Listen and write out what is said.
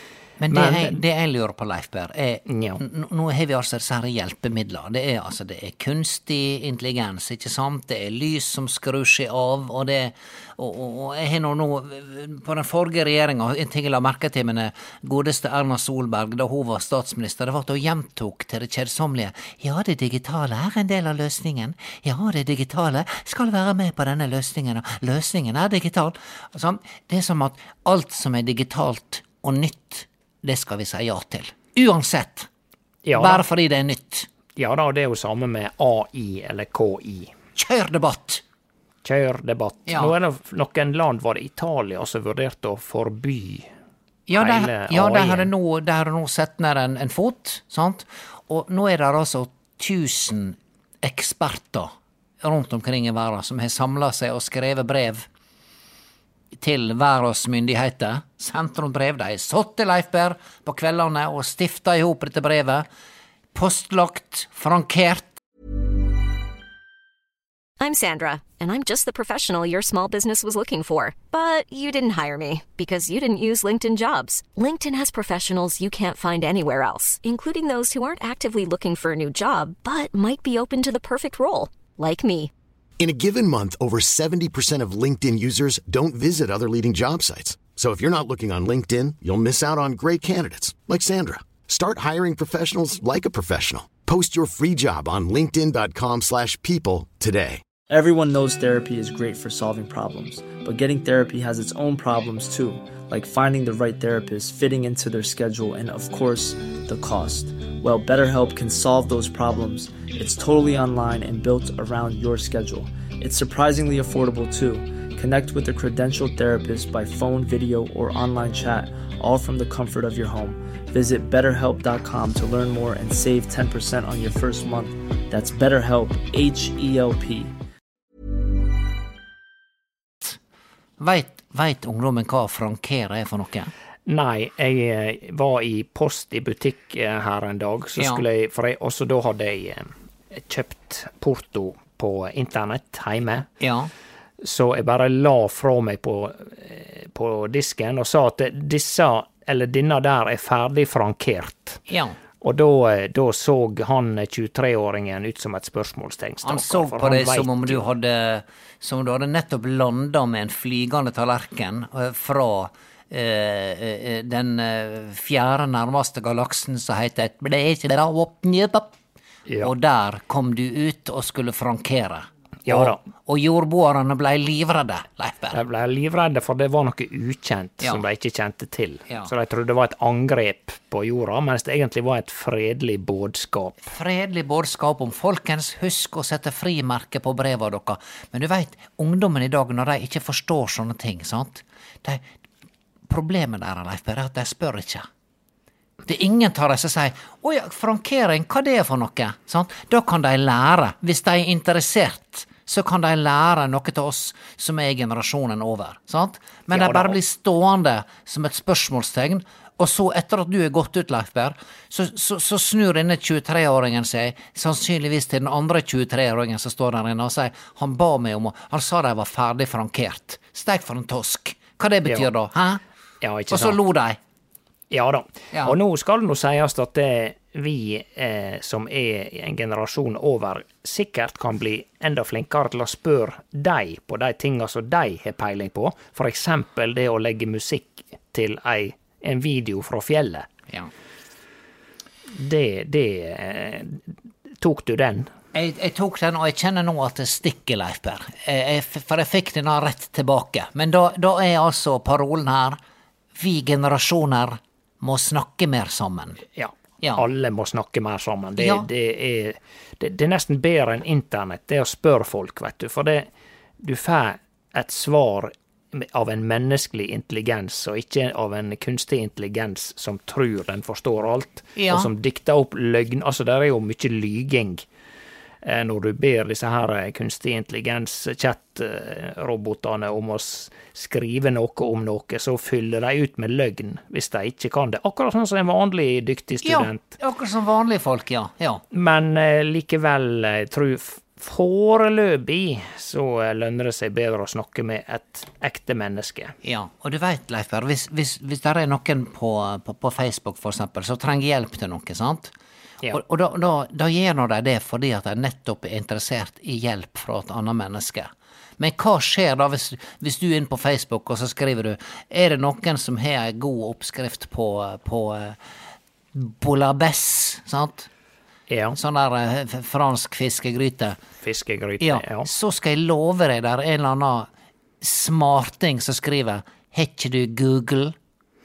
Men det, Men- jeg, det jeg lurer på, Leif Berr, er Ja. Nå har vi altså disse her hjelpemidler. Det er altså det er kunstig intelligens, ikke sant? Det er lys som skrur seg av, og det Og, og, og jeg har nå nå På den forrige regjeringa, en ting jeg la merke til med den godeste Erna Solberg da hun var statsminister, det var at hun gjentok til det kjedsommelige Ja, det digitale er en del av løsningen. Ja, det digitale skal være med på denne løsningen, og løsningen er digital. Altså, det er som at alt som er digitalt og nytt, det skal vi si ja til. Uansett. Ja. Bare fordi det er nytt. Ja da, det er jo samme med AI eller KI. Kjør debatt! Kjør debatt. Ja. Nå er det noen land, var det Italia, som vurderte å forby Ja, der, Hele ja, de har nå, nå sett ned en, en fot, sant? Og nå er det altså 1000 eksperter rundt omkring i verden som har samla seg og skrevet brev til. De er har sittet, Leif Berr, på kveldene og stifta i hop dette brevet. Postlagt, frankert. I'm Sandra, and I'm just the professional your small business was looking for. But you didn't hire me because you didn't use LinkedIn jobs. LinkedIn has professionals you can't find anywhere else, including those who aren't actively looking for a new job but might be open to the perfect role, like me. In a given month, over 70% of LinkedIn users don't visit other leading job sites. So if you're not looking on LinkedIn, you'll miss out on great candidates like Sandra. Start hiring professionals like a professional. Post your free job on linkedin.com/people today. Everyone knows therapy is great for solving problems, but getting therapy has its own problems too, like finding the right therapist, fitting into their schedule, and of course, the cost. Well, BetterHelp can solve those problems. It's totally online and built around your schedule. It's surprisingly affordable too. Connect with a credentialed therapist by phone, video, or online chat, all from the comfort of your home. Visit betterhelp.com to learn more and save 10% on your first month. That's BetterHelp, H E L P. Veit, veit ungdommen hva frankere er for noe? Nei, jeg eh, var i post i butikk eh, her en dag, så Ja. skulle jeg, for jeg, også da hadde jeg eh, kjøpt porto på internett hjemme. Ja. Så jeg bare la fra meg på, på disken og sa at disse, eller denne der, er ferdig frankert. Ja. Og da, eh, så han 23-åringen ut som et spørsmålstegn. Han så på deg som om du hadde Som du hadde nettopp landa med en flygende tallerken eh, fra eh, eh, den fjerde nærmeste galaksen som heter et Ja. Og der kom du ut og skulle frankere. Ja da. og jordboerne blei livredde, Leif De Berr. ble livredde, for det var noe ukjent Ja. som de ikke kjente til. Ja. Så de trodde det var et angrep på jorda, mens det egentlig var et fredelig budskap. Fredelig budskap om folkens, husk å sette frimerke på breva deres. Men du veit, ungdommen i dag, når de ikke forstår sånne ting, sant de, Problemet der, Leif Berr, er at de spør ikke. Det er ingen av dem som sier 'Å ja, frankering, hva det er for noe?' Sant? Da kan de lære. Hvis de er interessert, så kan de lære noe til oss som er generasjonen over. Sant? Men Ja de bare blir stående som et spørsmålstegn. Og så, etter at du er gått ut, Leif Berr, så, så, så snur denne 23-åringen seg sannsynligvis til den andre 23-åringen som står der inne og sier han ba meg om å Han sa de var ferdig frankert. Steik for en tosk. Hva det betyr Ja. da? Hæ? Ja, Og så lo de. Ja da. Ja. Og nå skal det nå sies at det, vi eh, som er en generasjon over, sikkert kan bli enda flinkere til å spørre deg på de tinga som de har peiling på. Eksempel det å legge musikk til ei, en video fra fjellet. Ja. Det, det eh, Tok du den? Jeg, jeg tok den, og jeg kjenner nå at det stikker, Leif Per. Jeg, for jeg fikk den rett tilbake. Men da, da er altså parolen her Vi generasjoner må snakke mer sammen. Ja. Ja. Alle må snakke mer sammen. Det, Ja. det, er, det, det er nesten bedre enn internett, det å spørre folk, vet du. For det, du får et svar av en menneskelig intelligens, og ikke av en kunstig intelligens som tror den forstår alt, Ja. og som dikter opp løgn. Altså, det er jo mye lyging når du ber disse her eh, kunstig intelligens-chat-robotene om å skrive noe om noe, så fyller de ut med løgn hvis de ikke kan det. Akkurat sånn som en vanlig dyktig student. Ja, akkurat som vanlige folk, ja. ja. Men eh, likevel, eh, jeg tror foreløpig så eh, lønner det seg bedre å snakke med et ekte menneske. Ja, og du veit, Leif Per, hvis, hvis, hvis det er noen på, på, på Facebook for eksempel, som trenger hjelp til noe, sant? Ja. Og, og da, da, da gjør de det fordi at de nettopp er interessert i hjelp fra et annet menneske. Men hva skjer da hvis, hvis du er inne på Facebook og så skriver du Er det noen som har ei god oppskrift på, på eh, bouillabaisse, sant? Ja. Sånn der eh, fransk fiskegryte. Fiskegryte. Ja, Ja. så skal jeg love deg der er en eller annen smarting som skriver Har ikke du Google?